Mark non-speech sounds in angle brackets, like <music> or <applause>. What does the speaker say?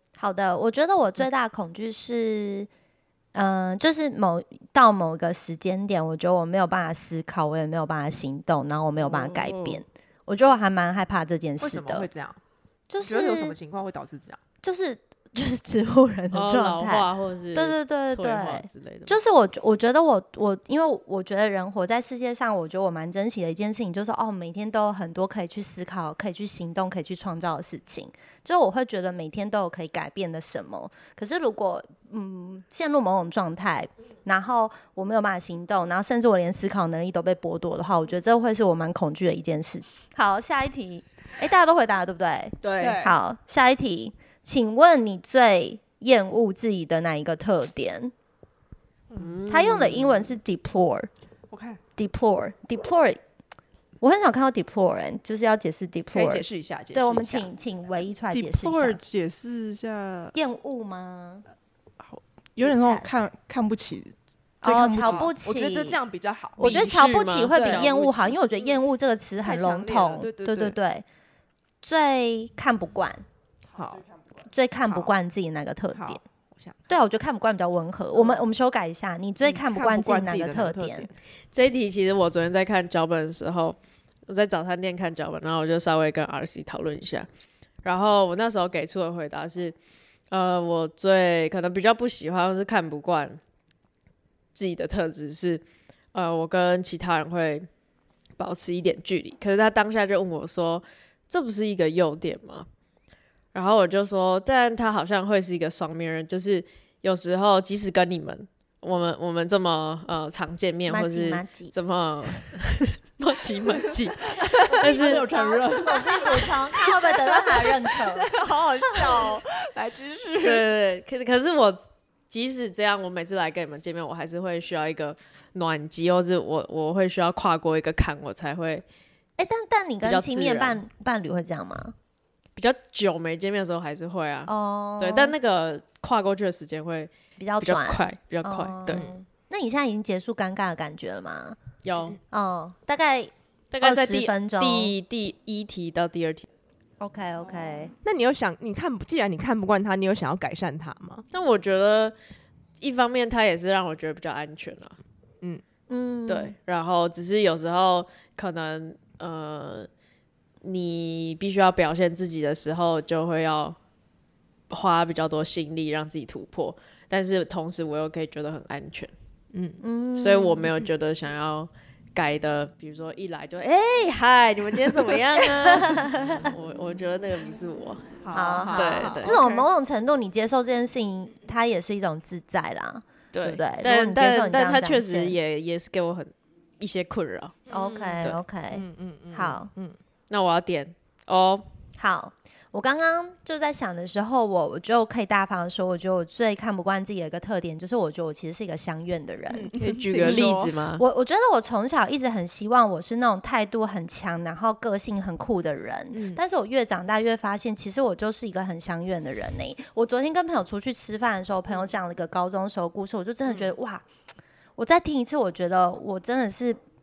好的，我觉得我最大的恐惧是，嗯、就是某到某个时间点，我觉得我没有办法思考，我也没有办法行动，然后我没有办法改变。我觉得我还蛮害怕这件事的，这样？就你是情况会导致这样？就是就是植物人的哦老状态，化或者是对对对退化对，之类的，就是我觉我觉得我我因为我觉得人活在世界上，我觉得我蛮珍惜的一件事情，就是哦，每天都有很多可以去思考、可以去行动、可以去创造的事情。就是我会觉得每天都有可以改变的什么。可是如果嗯陷入某种状态，然后我没有办法行动，然后甚至我连思考能力都被剥夺的话，我觉得这会是我蛮恐惧的一件事。好，下一题，哎、大家都回答了对不对？对，好，下一题，请问你最厌恶自己的哪一个特点？嗯他用的英文是 deplore，deplore，deplore，、我看 deplore 我很少看到 deplore，、欸、就是要解释 deplore。释一下，解对，我们请请唯一出来解释一 Deport 下，解释一下，厌恶吗？有点那种看看不起，最哦，看不起瞧不起。我觉得这，样比较好。我觉得瞧不鄙视起吗会比对厌恶瞧好，不起因为我觉得厌恶这个词很太笼强烈了统。对对对对对，最看不惯，好，最看不好惯自己哪个特点？好，对啊，我觉得看不惯比较温和。我们我们修改一下，你嗯最嗯看不惯自己哪个特点？点？这一题其实我昨天在看脚本的时候，我在早餐店看脚本，然后我就稍微跟 RC 讨论一下，然后我那时候给出的回答是，呃，我最可能比较不喜欢或是看不惯自己的特质是，呃，我跟其他人会保持一点距离。可是他当下就问我说，这不是一个优点吗？然后我就说，但他好像会是一个双面人，就是有时候即使跟你们。我们我们这么呃常见面，麻或吉是麻吉，<laughs> 怎么默契默契？但是承认， <laughs> 我自己补充，看会不会得到他的认 <laughs> 可？好好笑哦！来继续。对对对，可是可是我即使这样，我每次来跟你们见面，我还是会需要一个暖机，或是我我会需要跨过一个坎，我才会 <laughs> 哎，但但你比较跟自亲密的然伴伴侣会这样吗？比较久没见面的时候还是会啊，哦，对，但那个跨过去的时间会比较比较短，快，比较快，哦对，。那你现在已经结束尴尬的感觉了吗？有哦，大概大概二在十第分钟。第第一题到第二题， OK OK，那你有想，你看不，既然你看不惯他，你有想要改善他吗？但我觉得一方面它也是让我觉得比较安全啊，嗯，对，，然后只是有时候可能呃，你必须要表现自己的时候，就会要花比较多心力让自己突破，但是同时我又可以觉得很安全，嗯所以我没有觉得想要改的，比如说一来就哎嗨，你们今天怎么样啊？ <laughs> 我我觉得那个不是我，好好对好 <laughs> 对这种某种程度你接受这件事情，它也是一种自在啦。对对不对如果你但接受你但这但样他展确实现也也是给我很一些困扰。 OK 对 OK，嗯嗯嗯哎好。那我要点哦，好，我刚刚就在想的时候，我我就可以大方地说，我觉得我最看不惯自己的一个特点，就是我觉得我其实是一个相怨的人。可以举个请例说子吗？我我觉得我从小一直很希望我是那种态度很强，然后个性很酷的人。但是我越长大越发现，其实我就是一个很相怨的人呢、我昨天跟朋友出去吃饭的时候，朋友讲了一个高中时候的故事，我就真的觉得、哇，我再听一次，我觉得我真的是